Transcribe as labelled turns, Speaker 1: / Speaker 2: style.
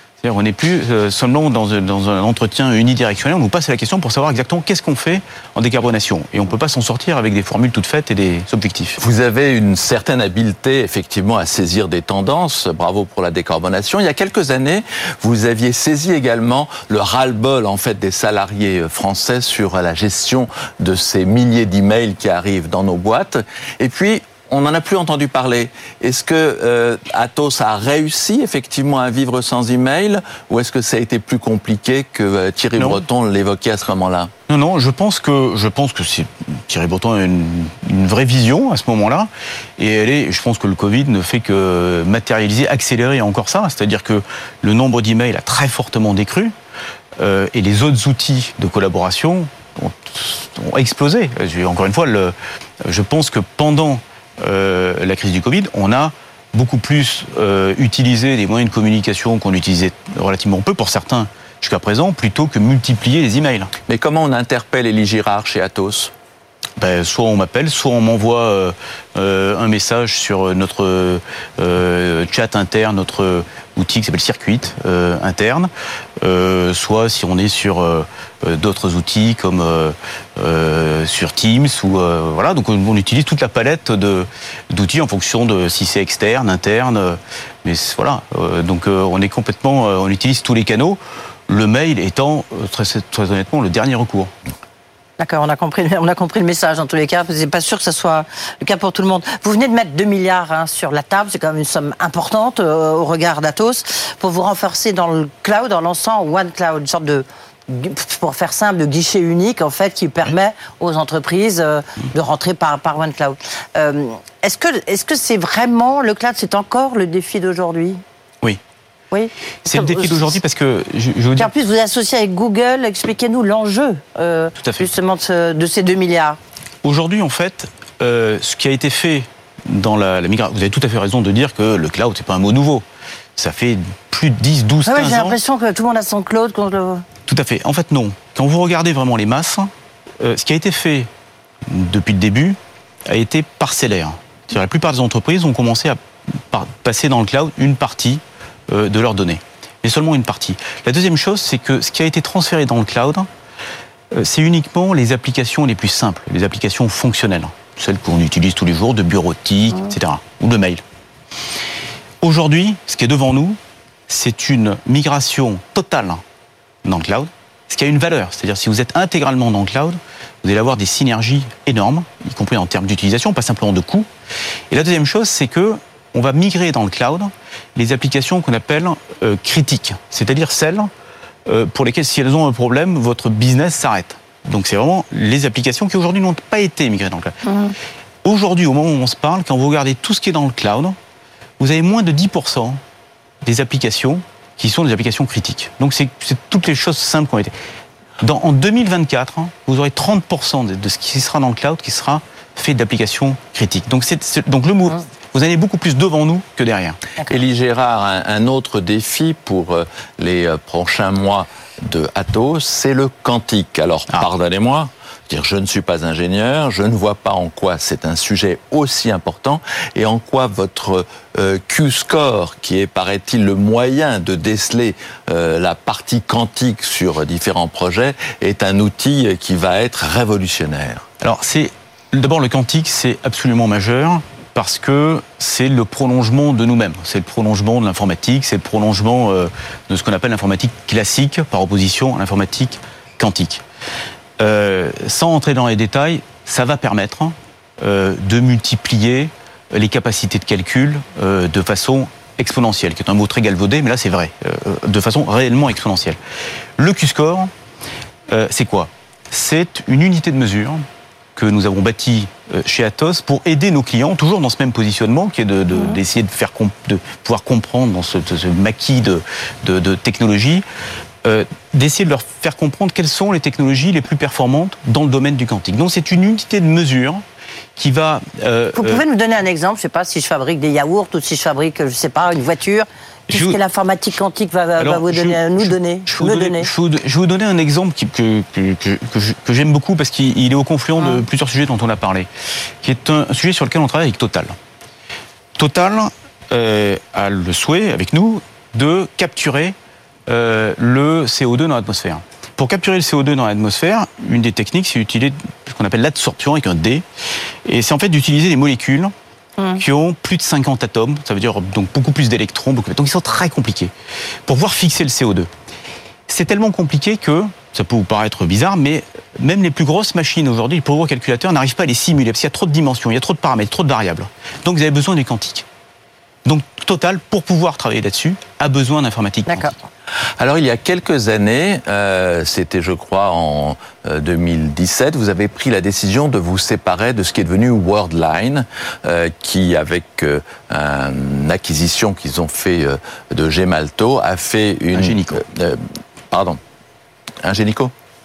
Speaker 1: on n'est plus euh, seulement dans, un entretien unidirectionnel, on nous passe la question pour savoir exactement qu'est-ce qu'on fait en décarbonation. Et on ne peut pas s'en sortir avec des formules toutes faites et des objectifs.
Speaker 2: Vous avez une certaine habileté, effectivement, à saisir des tendances. Bravo pour la décarbonation. Il y a quelques années, vous aviez saisi également le ras-le-bol, en fait, des salariés français sur la gestion de ces milliers d'emails qui arrivent dans nos boîtes. Et puis, on n'en a plus entendu parler. Est-ce que euh, Atos a réussi effectivement à vivre sans email ou est-ce que ça a été plus compliqué que euh, Thierry Breton l'évoquait à ce moment-là?
Speaker 1: Non, non, je pense que je pense que Thierry Breton a une, vraie vision à ce moment-là et elle est, je pense que le Covid ne fait que matérialiser, accélérer encore ça. C'est-à-dire que le nombre d'emails a très fortement décru euh, et les autres outils de collaboration ont, explosé. Encore une fois, je pense que pendant euh, la crise du Covid, on a beaucoup plus euh, utilisé des moyens de communication qu'on utilisait relativement peu pour certains jusqu'à présent, plutôt que multiplier les emails.
Speaker 2: Mais comment on interpelle Elie Girard chez Atos?
Speaker 1: Ben, soit on m'appelle, soit on m'envoie euh, un message sur notre chat interne, notre outil qui s'appelle Circuit euh, interne, euh, soit si on est sur euh, euh, d'autres outils comme euh, euh, sur Teams ou voilà. Donc on, utilise toute la palette de d'outils en fonction de si c'est externe, interne. mais voilà. Donc on est complètement, on utilise tous les canaux. Le mail étant très, très honnêtement le dernier recours.
Speaker 3: D'accord, on a compris, on a compris le message en tous les cas. C'est pas sûr que ce soit le cas pour tout le monde. Vous venez de mettre 2 milliards hein, sur la table, c'est quand même une somme importante euh, au regard d'Atos, pour vous renforcer dans le cloud en lançant One Cloud, une sorte de pour faire simple, de guichet unique en fait qui permet aux entreprises euh, de rentrer par, par One Cloud. Euh, est-ce que est-ce que c'est vraiment le cloud, c'est encore le défi d'aujourd'hui?
Speaker 1: Oui. C'est le défi d'aujourd'hui parce que je, vous dire
Speaker 3: en plus, vous associez avec Google. Expliquez-nous l'enjeu euh, justement de, ce- de ces 2 milliards.
Speaker 1: Aujourd'hui, en fait, euh, ce qui a été fait dans la, la migration, vous avez tout à fait raison de dire que le cloud, c'est pas un mot nouveau. Ça fait plus de 10, 12,
Speaker 3: Ah ouais,
Speaker 1: 15
Speaker 3: j'ai
Speaker 1: ans.
Speaker 3: l'impression que tout le monde a son cloud. Le...
Speaker 1: Tout à fait. En fait, non. Quand vous regardez vraiment les masses, euh, ce qui a été fait depuis le début a été parcellaire. C'est-à-dire, La plupart des entreprises ont commencé à passer dans le cloud une partie de leurs données, mais seulement une partie. La deuxième chose, c'est que ce qui a été transféré dans le cloud, euh, c'est uniquement les applications les plus simples, les applications fonctionnelles, celles qu'on utilise tous les jours, de bureautique, etc., ou de mail. Aujourd'hui, ce qui est devant nous, c'est une migration totale dans le cloud, ce qui a une valeur. C'est-à-dire si vous êtes intégralement dans le cloud, vous allez avoir des synergies énormes, y compris en termes d'utilisation, pas simplement de coûts. Et la deuxième chose, c'est que on va migrer dans le cloud les applications qu'on appelle euh, critiques, c'est-à-dire celles euh, pour lesquelles si elles ont un problème, votre business s'arrête. Donc c'est vraiment les applications qui aujourd'hui n'ont pas été migrées dans le cloud. Aujourd'hui, au moment où on se parle, quand vous regardez tout ce qui est dans le cloud, vous avez moins de 10% des applications qui sont des applications critiques. Donc c'est toutes les choses simples qui ont été. Dans, en 2024, hein, vous aurez 30% de, de ce qui sera dans le cloud qui sera fait d'applications critiques. Donc, donc le mot, vous allez beaucoup plus devant nous que derrière.
Speaker 2: Élie Gérard, un, un autre défi pour euh, les euh, prochains mois de Atos, c'est le quantique. Alors,
Speaker 1: Ah.
Speaker 2: pardonnez-moi, dire je ne suis pas ingénieur, je ne vois pas en quoi c'est un sujet aussi important et en quoi votre euh, Q-score, qui est, paraît-il, le moyen de déceler euh, la partie quantique sur différents projets, est un outil qui va être révolutionnaire.
Speaker 1: Alors, c'est d'abord le quantique, c'est absolument majeur parce que c'est le prolongement de nous-mêmes. C'est le prolongement de l'informatique, c'est le prolongement euh, de ce qu'on appelle l'informatique classique par opposition à l'informatique quantique. Euh, sans entrer dans les détails, ça va permettre euh, de multiplier les capacités de calcul de façon exponentielle, qui est un mot très galvaudé, mais là c'est vrai, de façon réellement exponentielle. Le Q-score, c'est quoi? C'est une unité de mesure que nous avons bâtie euh, chez Atos pour aider nos clients, toujours dans ce même positionnement, qui est de- de- d'essayer de, faire de pouvoir comprendre dans ce, ce maquis de, de, de technologies, euh, d'essayer de leur faire comprendre quelles sont les technologies les plus performantes dans le domaine du quantique. Donc c'est une unité de mesure qui va... euh,
Speaker 3: Vous pouvez nous donner un exemple Je sais pas si je fabrique des yaourts ou si je fabrique, je sais pas, une voiture. Qu'est-ce
Speaker 1: vous-
Speaker 3: que l'informatique quantique va,
Speaker 1: Alors, je-
Speaker 3: nous
Speaker 1: je-
Speaker 3: donner
Speaker 1: Je vais
Speaker 3: me
Speaker 1: vous donner, je vais vous- un exemple qui- que, que, que, que j'aime beaucoup parce qu'il il est au confluent de
Speaker 3: Ah.
Speaker 1: plusieurs sujets dont on a parlé, qui est un sujet sur lequel on travaille avec Total. Total euh, a le souhait, avec nous, de capturer euh, le CO2 dans l'atmosphère. Pour capturer le CO2 dans l'atmosphère, une des techniques, c'est d'utiliser ce qu'on appelle l'adsorption avec un D. Et c'est en fait d'utiliser des molécules qui ont plus de 50 atomes, ça veut dire donc beaucoup plus d'électrons, beaucoup- donc ils sont très compliqués, pour pouvoir fixer le CO2. C'est tellement compliqué que, ça peut vous paraître bizarre, mais même les plus grosses machines aujourd'hui, les plus gros calculateurs, n'arrivent pas à les simuler, parce qu'il y a trop de dimensions, il y a trop de paramètres, trop de variables. Donc vous avez besoin du quantique. Donc Total, pour pouvoir travailler là-dessus, a besoin d'informatique
Speaker 3: D'accord.
Speaker 2: Alors il y a quelques années, euh, c'était je crois en euh, 2017, vous avez pris la décision de vous séparer de ce qui est devenu Worldline, euh, qui avec euh, une acquisition qu'ils ont fait euh, de Gemalto a fait une...
Speaker 1: Ingenico.
Speaker 2: euh, pardon, Ingenico